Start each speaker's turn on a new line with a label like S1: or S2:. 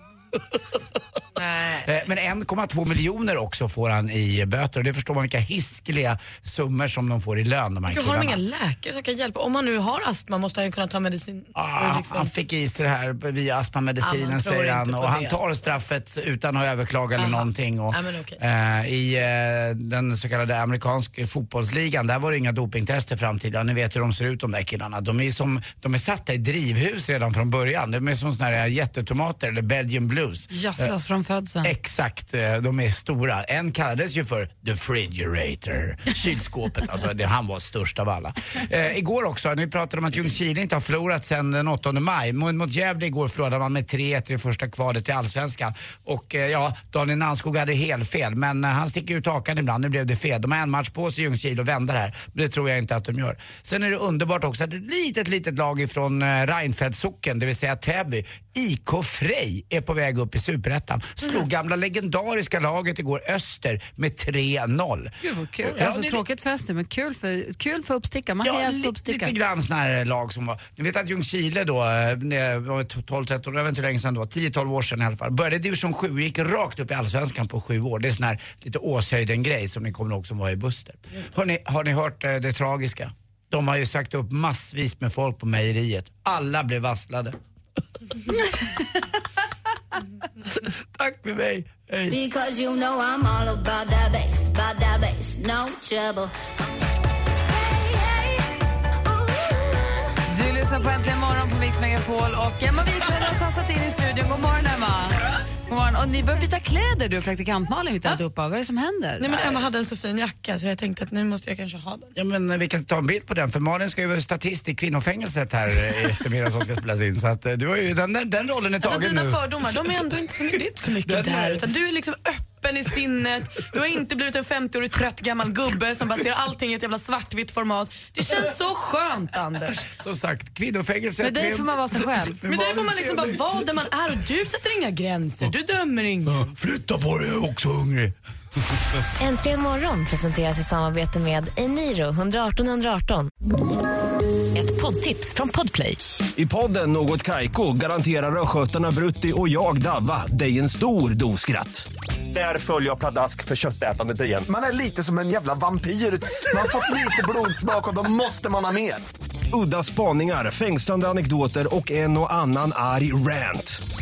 S1: Eh, Men 1,2 miljoner också får han i böter och det förstår man vilka hiskeliga summor som de får i lön de här
S2: Jag har de
S1: killarna.
S2: inga läkare som kan hjälpa? Om man nu har astma måste han ju kunna ta medicin. liksom-
S1: Ah, Han fick i sig det här via
S2: Ah, man
S1: astmamedicinen
S2: tror
S1: säger han
S2: inte på
S1: och han
S2: det.
S1: tar straffet utan att överklaga eller
S2: Aha.
S1: någonting. Och,
S2: Ja, men okej.
S1: eh, I eh, den så kallade amerikanska fotbollsligan där var det inga dopingtester fram till. Ja, ni vet hur de ser ut de där killarna. De är, som, de är satta i drivhus redan från början. De är som såna här jättetomater eller Belgian blues.
S3: Gödslas från födseln.
S1: Exakt, eh, de är stora. En kallades ju för the refrigerator, kylskåpet. Alltså, det, han var störst av alla. Eh, igår också, nu pratade om att Ljungskile inte har förlorat sedan den 8 maj. Mot mot Gävle igår förlorade man med 3-1 i första kvalet till allsvenskan. Och eh, ja, Daniel Nanskog hade helt fel, men eh, han sticker ut hakan ibland. Nu blev det fel. De har en match på sig Ljungskile och vända det här, men det tror jag inte att de gör. Sen är det underbart också att ett litet, litet lag ifrån eh, Reinfeldtsocken, det vill säga Täby, IK Frej är på väg upp i superettan. Slog
S3: Mm.
S1: gamla legendariska laget igår, Öster, med 3-0.
S3: Gud vad kul.
S1: Ja,
S3: alltså,
S1: det-
S3: tråkigt för Öster, men kul för, kul för uppstickar. Man
S1: Ja,
S3: ja,
S1: li-
S3: helt uppstickar.
S1: lite grann sådana här lag som var, ni vet att Ljungskile då, eh, när- var det 12, 13, jag vet inte hur länge sedan då, 10-12 år sedan i alla fall, började i division 7 och gick rakt upp i allsvenskan på sju år. Det är sån här lite Åshöjden-grej som ni kommer ihåg som var i Buster. Har ni, har ni hört eh, det tragiska? De har ju sagt upp massvis med folk på mejeriet. Alla blev varslade. Tack för mig, hej.
S4: Because you know I'm all about that bass, about that bass, no trouble.
S3: Du lyssnar på Äntligen morgon på Mix Megapol och Emma Wiklund har tassat in i studion. God morgon, Emma. God morgon. Och ni börjar byta kläder, du och praktikant Malin, mitt alltihopa. Vad är det som händer?
S2: Nej, men Emma hade en så fin jacka så jag tänkte att nu måste jag kanske ha den.
S1: Ja men eh, vi kan ta en bild på den för Malin ska ju vara statist i kvinnofängelset här eh, i eftermiddag som ska spelas in. Så att eh, du har ju, den, den, den rollen är tagen
S2: Alltså dina
S1: nu.
S2: fördomar, de är ändå inte så mycket, det är inte så mycket där utan du är liksom öppen i sinnet. Du har inte blivit en 50-årig trött gammal gubbe som bara ser allting i ett jävla svartvitt format. Det känns så skönt Anders.
S1: Som sagt, kvinnofängelset.
S2: Med dig får man vara sig själv.
S1: Med
S2: Men där
S1: Malin
S2: får man liksom bara
S1: Stenberg.
S2: vara där man är och du sätter inga gränser, du dömer ingen.
S1: Flytta på dig, jag är också hungrig.
S5: Äntligen morgon presenteras i samarbete med Eniro 118 118. Ett poddtips från Podplay.
S6: I podden Något Kaiko garanterar östgötarna Brutti och jag, Davva, dig en stor dos skratt. Där följer jag pladask för köttätandet igen.
S7: Man är lite som en jävla vampyr. Man har fått lite blodsmak och då måste man ha mer.
S6: Udda spaningar, fängslande anekdoter och en och annan arg rant.